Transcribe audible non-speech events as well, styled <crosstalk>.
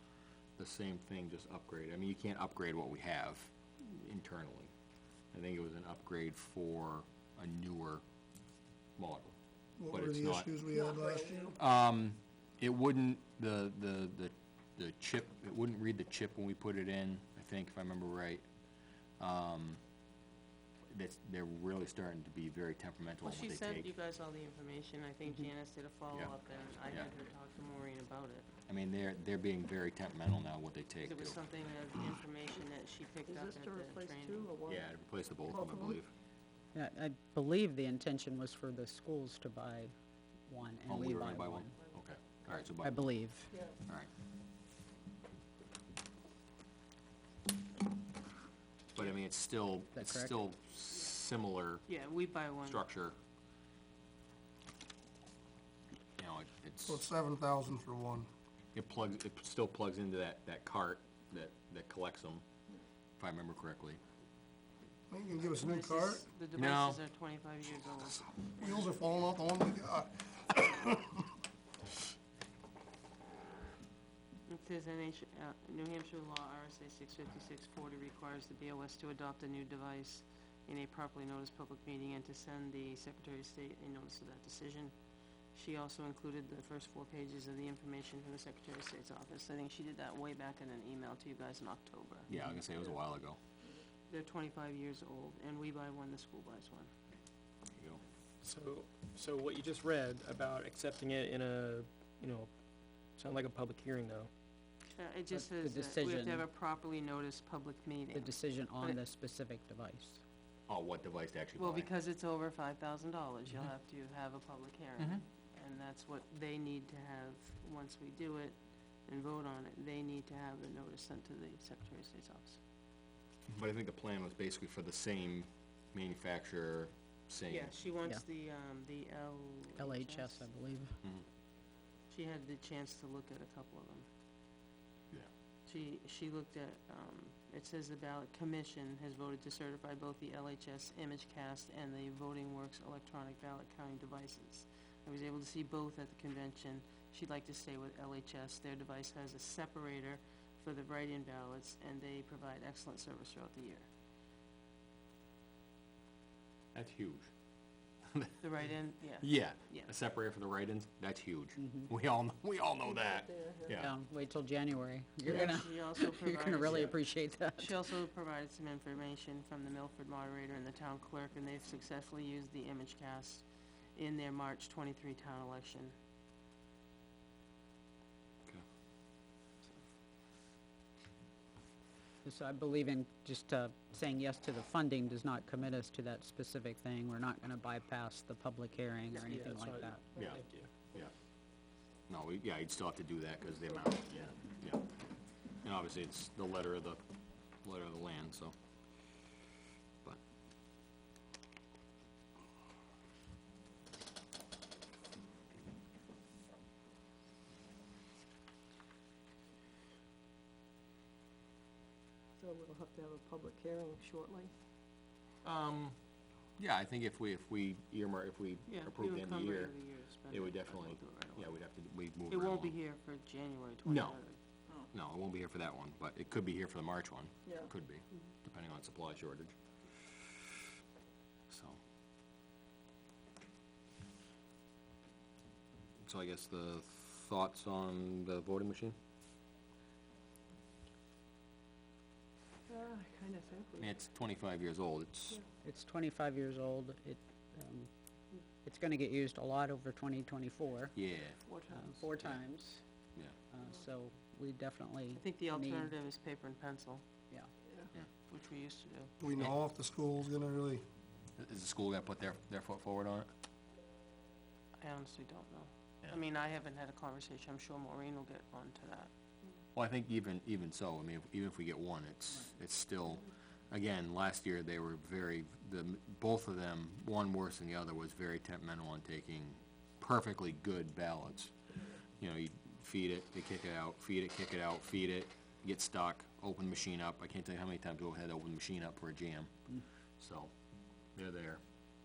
the same thing, just upgrade. I mean, you can't upgrade what we have internally. I think it was an upgrade for a newer model. What but were it's the not- issues we had last year? It wouldn't, the, the, the, the chip, it wouldn't read the chip when we put it in, I think, if I remember right. Um, that's, they're really starting to be very temperamental Well, in she what they sent you take. Mm-hmm. guys all the information, I think Janice did a follow-up, and I Yeah. had her talk to Maureen about it. I mean, they're, they're being very temperamental now, what they take There too. was something <clears throat> of information that she picked Is up this at to the replace training. two or what? Yeah, to replace the both of them, I believe. Yeah, I believe the intention was for the schools to buy one, Oh, and we were buy gonna buy one. Okay, all right, so buy, all I believe. Yeah, right. But I mean, it's still, that it's correct? still similar Yeah, we buy one. structure. You know, it- it's. So seven thousand for one. It plugs, it still plugs into that, that cart that, that collects them, if I remember correctly. Well, You can give us a new This cart. is- The No. devices are twenty-five years old. Wheels are falling off the one we got. It says NH, uh, New Hampshire law, RSA six fifty-six forty requires the BOS to adopt a new device in a properly noticed public meeting and to send the Secretary of State a notice of that decision. She also included the first four pages of the information from the Secretary of State's office. I think she did that way back in an email to you guys in October. Yeah, I was gonna say, it was a while ago. They're twenty-five years old, and we buy one, the school buys one. There you go. So, so what you just read about accepting it in a, you know, sound like a public hearing though. Uh, it just But the says that we have to have decision- a properly noticed public The meeting. decision But- on the specific device. Oh, what device to actually buy? Well, because it's over five thousand dollars, you'll have to have a public hearing. And that's what they need to have, once we do it and vote on it, they need to have the notice sent to the Secretary of State's office. But I think the plan was basically for the same manufacturer, same. Yeah, she wants Yeah. the, um, the L. LHS, I believe. She had the chance to look at a couple of them. Yeah. She, she looked at, um, it says the ballot commission has voted to certify both the LHS ImageCast and the Voting Works electronic ballot counting devices. I was able to see both at the convention. She'd like to stay with LHS. Their device has a separator for the write-in ballots, and they provide excellent service throughout the year. That's huge. The write-in, yeah. Yeah, Yeah. Mm-hmm. a separator for the write-ins, that's huge. We all, kn- we all know that. Yeah, Yeah, wait till January. You're Yeah. gonna, <laughs> She also you're gonna provides- really appreciate that. She also provided some information from the Milford moderator and the town clerk, and they've successfully used the image cast in their March twenty-three town election. So I believe in just uh, saying yes to the funding does not commit us to that specific thing. We're not gonna bypass the public hearing Yeah, or anything that's like right. that. yeah, Thank you. yeah. No, we, yeah, you'd still have to do that, cause the amount, yeah, yeah. And obviously, it's the letter of the, letter of the land, so. But, so we'll have to have a public hearing shortly. Um, yeah, I think if we, if we earmark, if we Yeah, we approve would the end of come the ready year, to the year to spend it would but we'll definitely, do it right yeah, away. we'd have to, we'd move It right won't be along. here for January No. twenty-third. No, it won't be here for that one, but it could be here for the March one. Yeah. Could be, depending on supply shortage. So. So I guess the thoughts on the voting machine? Uh, I kinda think I we, mean, it's twenty-five years old, it's, It's twenty-five years old. It, um, it's gonna get used a lot over twenty twenty-four, yeah, Four uh, times. four times. yeah. Uh, so we definitely I think the need- alternative is paper and pencil, Yeah. yeah, which we used to do. We know if the school's gonna really, Is the school gonna put their, their foot forward on it? I honestly don't know. Yeah. I mean, I haven't had a conversation. I'm sure Maureen will get on to that. Well, I think even, even so, I mean, if- even if we get one, it's, it's still, again, last year, they were very, the, m- both of them, one worse than the other, was very temperamental on taking perfectly good ballots. You know, you feed it, they kick it out, feed it, kick it out, feed it, get stuck, open the machine up, I can't tell you how many times we had to open the machine up for a jam. So, they're there,